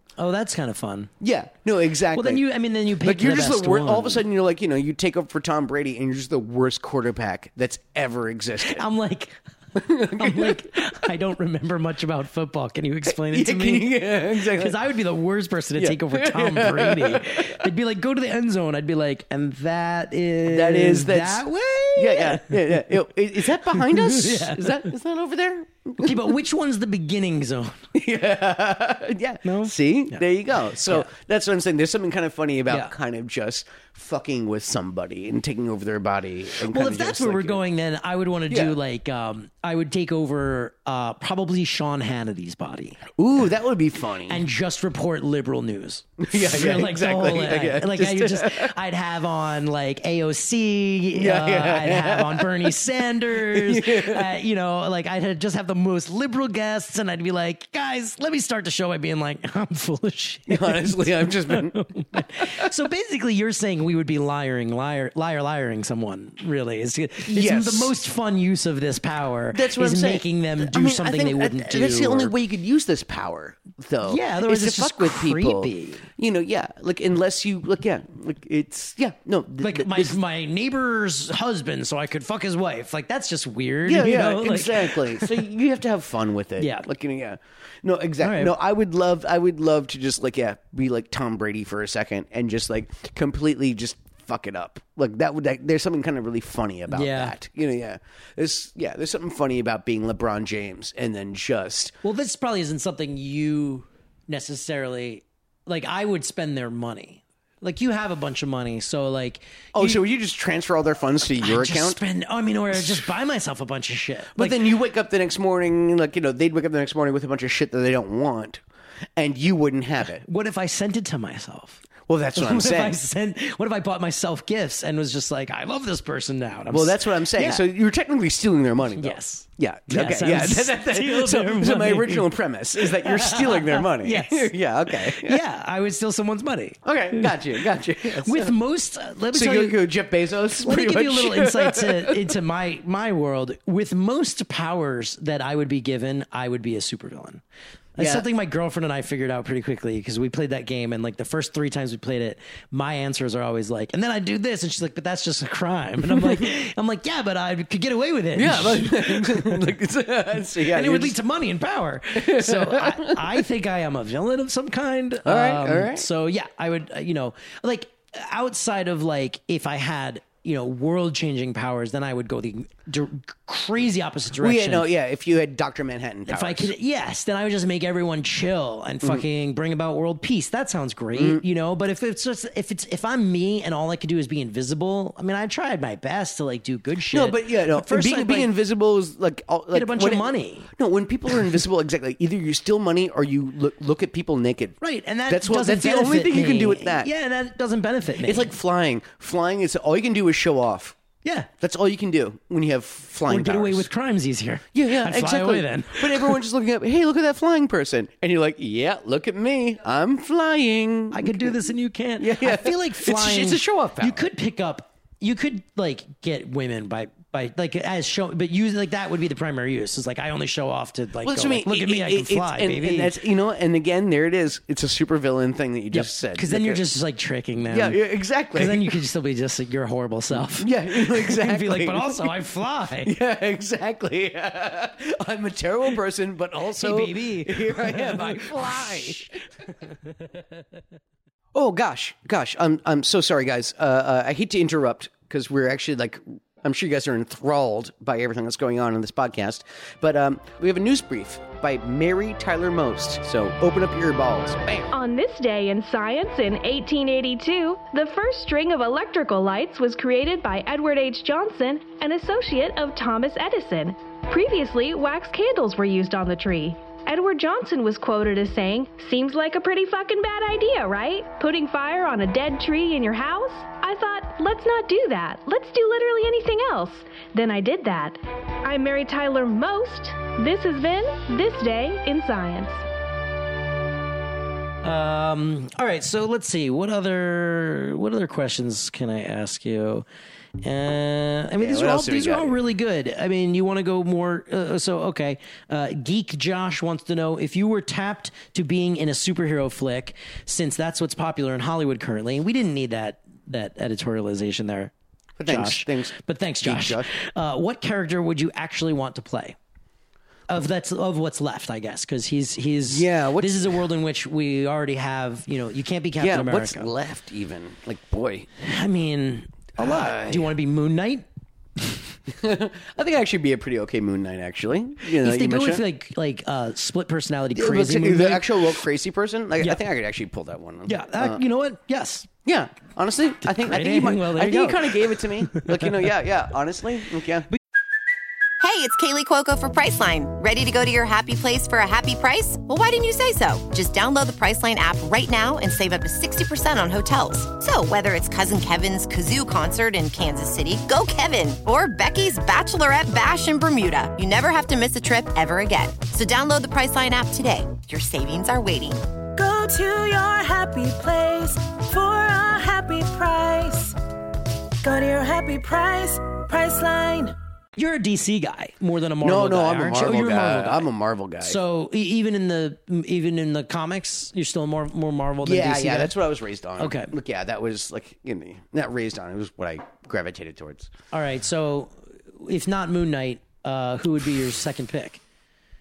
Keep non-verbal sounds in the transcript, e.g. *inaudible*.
Oh, that's kind of fun. Yeah. No, exactly. Well, then you, I mean, then you pick like you're the just best the worst. All of a one. sudden, you're like, *laughs* you know, you take up for Tom Brady, and you're just the worst quarterback that's ever existed. I'm like, I'm like, I don't remember much about football. Can you explain it to Yeah, me? can you- *laughs* yeah, exactly. Because I would be the worst person to take over *laughs* Tom Brady. They'd be like, go to the end zone. I'd be like, and that is That is- that's- that way. Yeah, yeah, yeah, yeah. Ew, i- Is that *laughs* behind us? Yeah. Is that is that over there? Okay, but which one's the *laughs* beginning zone? yeah. No? See, there you go. So Yeah. that's what I'm saying. There's something kind of funny about Yeah. kind of just fucking with somebody and taking over their body. And Well, kind if of that's just, where like, we're going, then I would want to Yeah. do like um, I would take over uh, probably Sean Hannity's body Ooh, that would be funny. and just report liberal news. *laughs* yeah, *laughs* For, yeah, like, the exactly. whole- uh, Yeah, yeah. Like I Just- just, I'd have on like AOC. *laughs* Yeah, uh, yeah. I'd have on Bernie Sanders. *laughs* Uh, you know, like I'd have- just have the most liberal guests, and I'd be like, guys, let me start the show by being like, *laughs* I'm full *laughs* of *laughs* shit. honestly, I've just *laughs* been. so basically, you're saying we would be lying, liar, liar, liaring someone. Really, is it's Yes. the most fun use of this power. That's what is I'm saying. making them I do mean, I something think they that- wouldn't do. That's the only or- way you could use this power, though. Yeah, is otherwise to it's just fuck with creepy. people. You know, yeah, like unless you like, yeah, like it's yeah, no, th- Like th- my this- my neighbor's husband, so I could fuck his wife. Like that's just weird. Yeah, you yeah, know? Like- *laughs* exactly. so you have to have fun with it. Yeah. like you know, yeah, no, exactly. All right. No, I would love, I would love to just like yeah, be like Tom Brady for a second and just like completely just fuck it up. Like that would that, there's something kind of really funny about Yeah. that. You know, yeah, there's yeah, there's something funny about being LeBron James and then just Well, this probably isn't something you necessarily like. I would spend their money. Like you have a bunch of money, so like oh, so you just transfer all their funds to your just account. spend. I mean, or just buy myself a bunch of shit. But Like, then you wake up the next morning, like, you know, they'd wake up the next morning with a bunch of shit that they don't want, and you wouldn't have it. what if I sent it to myself? Well, that's *laughs* what I'm what If I saying. sent, what if I bought myself gifts and was just like, I love this person now? and I'm Well, s- that's what I'm saying. Yeah. So you're technically stealing their money. though. Yes. Yeah. Yes, okay. I'm Yeah. *laughs* That- that- stealing so, their so my money. original premise is that you're stealing their money. Yes. *laughs* yeah. *laughs* Okay. yeah, I would steal someone's money. Okay. Got you. Got you. Yes. With most, uh, let me so tell you, you, go Jeff Bezos. let me pretty give you a much. little insight to, into my my world. With most powers that I would be given, I would be a supervillain. That's Yeah. something my girlfriend and I figured out pretty quickly because we played that game and like the first three times we played it, my answers are always like, and then I do this, and she's like, but that's just a crime, and I'm *laughs* like, I'm like, yeah, but I could get away with *laughs* it. yeah. But, *laughs* like, it's- uh, so, yeah. and it would you're lead to money and *laughs* power. So I, I think I am a villain of some kind. All right, all right. So yeah, I would, uh, you know, like outside of like if I had you know world changing powers, then I would go the d- crazy opposite just- direction. yeah. No. Yeah. If you had Doctor Manhattan powers. Mm. If I could, yes, then I would just make everyone chill and fucking bring about world peace. That sounds great, you know. But if it's just if it's if I'm me and all I could do is be invisible, I mean, I tried my best to like do good shit. No, but yeah, no. At first, being, I'd, being like- invisible is like, all, like a bunch when of money. No, when people are invisible, exactly. Either you steal money or you look, look at people naked. Right, and that that's what doesn't that's the only benefit thing you can me. do with that. Yeah, and that doesn't benefit me. it's like flying. Flying is all you can do is show off. yeah, That's all you can do when you have flying. or get away powers. with crimes easier. Yeah, yeah, I'd exactly. Fly away then. *laughs* but everyone's just looking up. Hey, look at that flying person, and you're like, yeah, look at me, I'm flying. I could do this and you can't. yeah. I feel like It's a- flying. it's a show-off power. You could pick up. You could like get women by by like as show, but use like that would be the primary use. Is like I only show off to like, Well, that's go, what like, look at me, I can It- it- it's- fly, and, baby. And that's you know, and again, there it is. It's a supervillain thing that you just said. because then Like you're a- just like tricking them. yeah, yeah, exactly. Because then you could still be just like your horrible self. *laughs* Yeah, *laughs* exactly. *laughs* and be like, but also I fly. *laughs* yeah, exactly. *laughs* I'm a terrible person, but also, Hey, baby. *laughs* here I am. *laughs* I fly. *laughs* oh gosh, gosh, I'm I'm so sorry, guys. Uh, uh, I hate to interrupt because we're actually like. I'm sure you guys are enthralled by everything that's going on in this podcast, but um, we have a news brief by Mary Tyler Most. So open up your earballs. Bam. On this day in science in 1882, the first string of electrical lights was created by Edward H. Johnson, an associate of Thomas Edison. Previously, wax candles were used on the tree. Edward Johnson was quoted as saying, Seems like a pretty fucking bad idea, right? Putting fire on a dead tree in your house? I thought, let's not do that. Let's do literally anything else. Then I did that. I'm Mary Tyler Most. This has been This Day in Science. Um, all right, so let's see what other what other questions can I ask you? Uh, I mean, these what are all else do we these got are all here? really good. I mean, you want to go more? Uh, so okay, uh, Geek Josh wants to know if you were tapped to being in a superhero flick, since that's what's popular in Hollywood currently. And we didn't need that that editorialization there, But thanks, Josh. thanks. But thanks, Josh. Josh. Uh, what character would you actually want to play? of that's of what's left, I guess, because he's he's Yeah, what's- This is a world in which we already have. You know, you can't be Captain yeah, America. what's left even? Like, boy, I mean, a lot. do you want to be Moon Knight? I think I actually be a pretty okay Moon Knight, actually. You know, if they you go with mentioned- like like uh, split personality Uh, Yeah, let's crazy, say Moon the Knight- actual real crazy person. Like, Yeah. I think I could actually pull that one. yeah, uh, you know what? Yes, yeah. Honestly, I think I Great think you, might, ending. Well, there I you think you go. kind of gave it to *laughs* me. Like you know, yeah, yeah. Honestly, like, yeah. Hey, it's Kaylee Cuoco for Priceline. Ready to go to your happy place for a happy price? Well, why didn't you say so? Just download the Priceline app right now and save up to 60% on hotels. So, whether it's Cousin Kevin's Kazoo concert in Kansas City, go Kevin, or Becky's Bachelorette Bash in Bermuda, you never have to miss a trip ever again. So, download the Priceline app today. Your savings are waiting. Go to your happy place for a happy price. Go to your happy price, Priceline. you're a DC guy more than a Marvel. No, no, guy, I'm a aren't you? Oh, Marvel you're guy. a Marvel guy. I'm a Marvel guy. So e- even in the even in the comics, you're still more more Marvel than yeah, DC. yeah. guy? That's what I was raised on. Okay. Look, yeah, that was like you know, not raised on. It was what I gravitated towards. all right. So if not Moon Knight, uh, who would be your second pick?